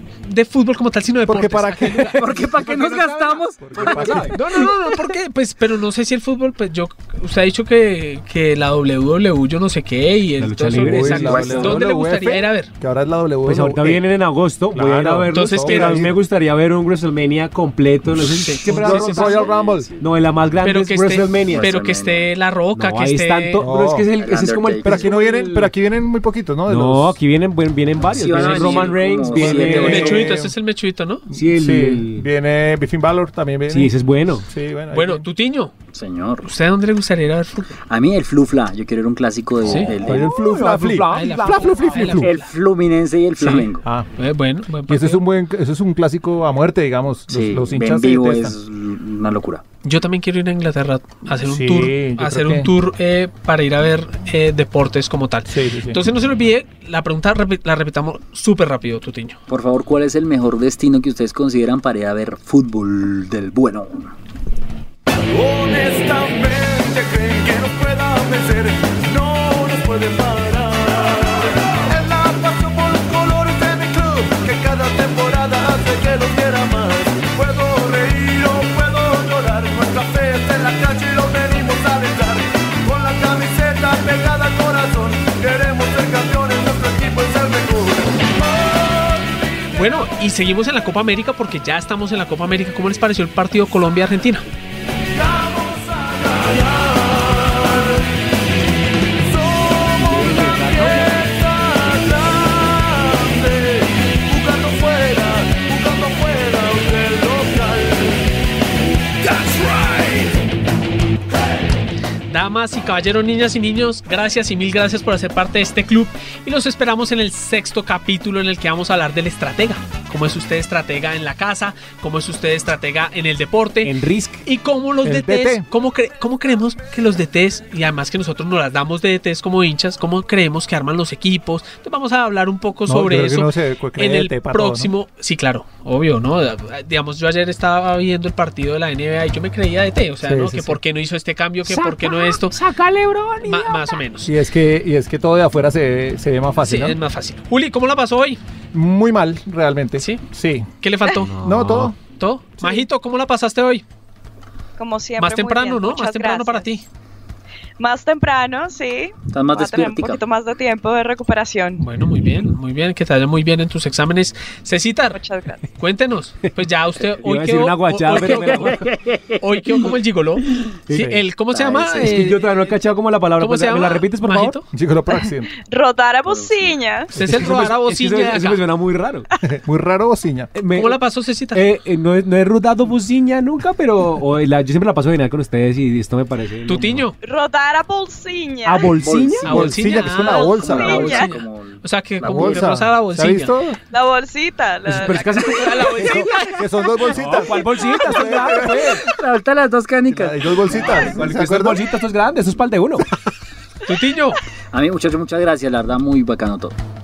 de fútbol como tal, sino de deportes. para qué? Porque para qué nos gastamos. No, no, no, no, ¿por qué? Pues, pero no sé si el fútbol, pues yo, usted ha dicho que, que la WW yo no sé qué y el todo eso, libre. exacto. Uy, la E, ¿Dónde le WWF? gustaría ir a ver? Que ahora es la W. E. Pues ahorita vienen en agosto, voy a ir a Claro. verlos, Entonces, pero a mí espera. me gustaría ver un WrestleMania completo, no sé Sí. si siempre Un hacen- Royal Rumble. No, en la más grande Pero es que esté, WrestleMania. pero que esté la roca, No, que ahí esté. están to- pero es que es el- ese es como el- Pero aquí no vienen, pero aquí vienen muy poquitos, ¿no? De No, los- aquí vienen, buen- vienen varios. Sí, van a viene venir Roman Reigns, como viene siete, El ocho. mechuito, este es el mechuito, ¿no? Sí, el- Sí, viene Biffin Valor también viene. Sí, ese es bueno. Sí, bueno. ahí Bueno, viene. Tutiño, Señor. ¿usted dónde le gustaría ir a ver fútbol? A mí el Flufla, yo quiero ir a un clásico de, Sí. del, Oye, el flu, fla, fli. Ay, la fla, flu, flu, flu, flu. el Fluminense y el Flamengo. Ah, eh, bueno, buen Y eso es un buen, eso es un clásico a muerte, digamos. Los, Sí, los en hinchas se vivo detestan. es una locura. Yo también quiero ir a Inglaterra a hacer un Sí, tour, yo a hacer creo un que- tour eh, para ir a ver eh, deportes como tal. Entonces no se le olvide, la pregunta repi- la repitamos súper rápido, Tutiño. Por favor, ¿cuál es el mejor destino que ustedes consideran para ir a ver fútbol del bueno? Honestamente creen que nos puedan vencer, no nos pueden parar. Es la pasión por los colores de mi club, que cada temporada hace que los quiera más. Puedo reír o puedo llorar, nuestra fe está en la calle y lo venimos a alentar. Con la camiseta pegada al corazón, queremos ser campeones, nuestro equipo es el mejor. Bueno, y seguimos en la Copa América porque ya estamos en la Copa América. ¿Cómo les pareció el partido Colombia-Argentina? Jugando fuera, jugando fuera del local. That's right. Damas y caballeros, niñas y niños, gracias y mil gracias por hacer parte de este club y los esperamos en el sexto capítulo en el que vamos a hablar del estratega. Cómo es usted estratega en la casa, cómo es usted estratega en el deporte. En Risk. Y cómo los El DTs, DT. Cómo, cre- cómo creemos que los DTs, y además que nosotros nos las damos de DTs como hinchas, cómo creemos que arman los equipos. Entonces vamos a hablar un poco No, sobre yo creo que eso uno se cu- cree en el DT para todo, ¿no? próximo Sí, claro, obvio, ¿no? Digamos, yo ayer estaba viendo el partido de la NBA y yo me creía de T, o sea, Sí, ¿no? sí, que sí. por qué no hizo este cambio, que por qué no esto. Saca Lebron. Ma- más o menos. Y es que, y es que todo de afuera se ve, se ve más fácil, Sí, ¿no? es más fácil. Juli, ¿cómo la pasó hoy? Muy mal, realmente. ¿Sí? Sí. ¿Qué le faltó? No, Ah. todo. ¿Todo? Majito, ¿cómo la pasaste hoy? Como siempre. Más muy temprano, bien, ¿no? muchas Más temprano para gracias. ti. Más temprano, sí. Estás más Voy a tener un despiertica. poquito más de tiempo de recuperación. Bueno, muy bien, muy bien, que te vaya muy bien en tus exámenes. Cecita, cuéntenos. Pues ya usted hoy Iba a decir quedó, una guachada, hoy pero quedó- hoy quedó como el gigoló. Sí, el, ¿Cómo se llama? Es que Eh, yo todavía no he cachado como la palabra. ¿cómo pues, se ¿Me la llama, repites, por Majito? favor? Yo lo Rotar a bociña. Usted es el rodar a bocina de Eso acá. me suena muy raro. eh, muy raro bociña. ¿Cómo la pasó, Cecita? no, he- no he rodado bociña nunca, pero o la- yo siempre la paso genial con ustedes y esto me parece... lo Tutiño. Rotar a bolsiña. Ah, ¿A bolsiña? A bolsiña, que es una bolsa, la bolsiña. O sea, que La como que bolsa. rosa la ¿Se ha bolsilla. visto? La bolsita. La, Pues, Pero es casi... La bolsita. Que son dos bolsitas. ¿Cuál bolsita? Esto es grande, pues. Ahorita las dos canicas. Hay dos bolsitas. ¿Se acuerdan? bolsitas, esto es grande, esto es pal de uno. Tutiño. A mí, muchachos, muchas gracias. La verdad, muy bacano todo.